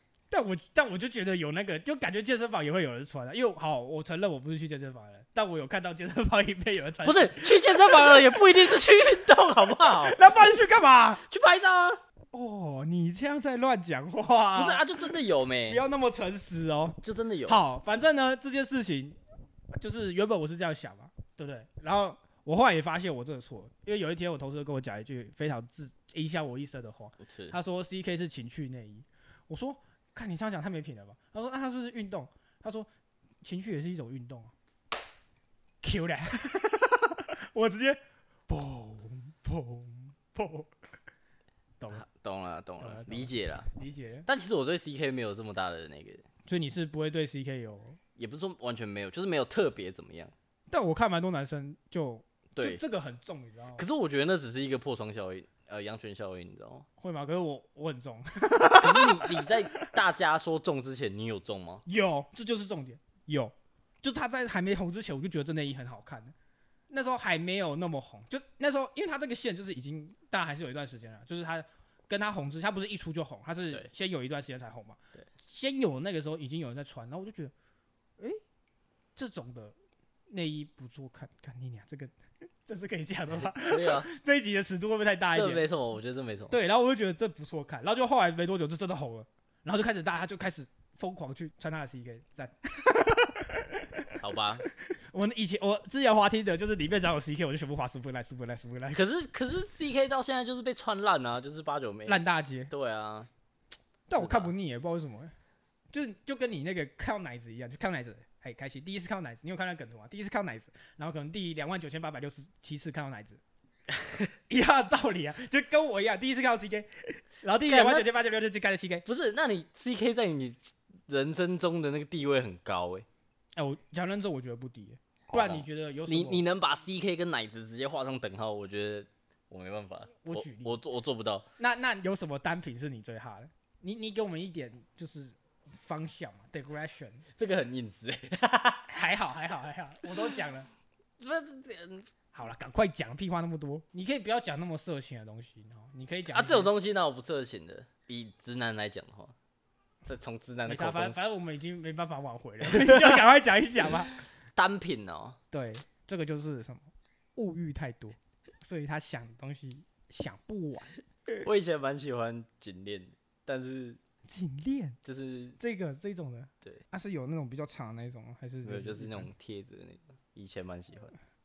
但我但我就觉得有那个，就感觉健身房也会有人穿、啊，因为我好，我承认我不是去健身房的人，但我有看到健身房里面有人 穿，不是去健身房了也不一定是去运动，好不好？那不然去干嘛？去拍照啊，哦，你这样在乱讲话，不是啊，就真的有不没，要那么诚实哦。就真的有。好，反正呢，这件事情就是原本我是这样想嘛，对不对？然后我后来也发现我这个错了，因为有一天我同事就跟我讲一句非常自影响我一生的话，是他说 CK 是情趣内衣，我说看你这样讲太没品了吧？他说那、啊、他是不是运动？他说情趣也是一种运动啊。Q 嘞， 我直接砰砰砰，懂了啊 懂了懂懂了了，懂理解了。理解了。但其实我对 CK 没有这么大的那个，所以你是不会对 CK 有？也不是说完全没有，就是没有特别怎么样。但我看蛮多男生就对就，这个很重，你知道吗可？是我觉得那只是一个破窗效应，呃，羊群效应，你知道吗？ 会吗？可是我我很重，可是你你在大家说中之前，你有中吗？ 有，这就是重点，有。就他在还没红之前，我就觉得这内衣很好看的。那时候还没有那么红，就那时候，因为他这个线就是已经，当然还是有一段时间了，就是他跟他红之，他不是一出就红，他是对先有一段时间才红嘛。对，先有那个时候已经有人在穿，然后我就觉得，诶，这种的内衣不做看，看你俩这个 这是可以讲的吧？可以啊， 这一集的尺度会不会太大一这点？没什么，我觉得这没什么。对，然后我就觉得这不错看，然后就后来没多久，这真的红了，然后就开始大家就开始疯狂去穿他的 CK 赞。好吧，我以前我之前滑听的，就是里面只要有 CK，我就全部滑 Super Line Super Line Super Line 可是可是 C K 到现在就是被穿烂啊，就是八九妹。烂大街，对啊，但我看不腻耶，不知道为什么耶，就是就跟你那个看到奶子一样，就看到奶子很开心。第一次看到奶子，你有看到梗图吗？第一次看到奶子，然后可能第两万九千八百六十七次看到奶子。 一样的道理啊，就跟我一样，第一次看到 CK，然后 第两干万那九千八百六十七看到 CK，不是，那你 C K 在你人生中的那个地位很高哎、哎、我讲认真，我觉得不低耶。不然你觉得有什么？你你能把 C K 跟奶子直接画上等号，我觉得我没办法，我我举例我做我做不到。那那有什么单品是你最哈的？你你给我们一点就是方向嘛，decoration 这个很硬实、欸，还好还好还好，我都讲了。 不是好了，赶快讲，屁话那么多，你可以不要讲那么色情的东西哦，你可以讲啊，一这种些东西呢，我不色情的。以直男来讲的话，这从直男的没口啥，反中正，反正我们已经没办法挽 回了，你就赶快讲一讲吧。单品哦、对，这个就是什么物欲太多，所以他想的东西想不完。我以前蛮喜欢颈链的，但是颈链就是这个这种的，对，它、是有那种比较长的那种，还是没有，就是一那般种贴着的那种，以前蛮喜欢，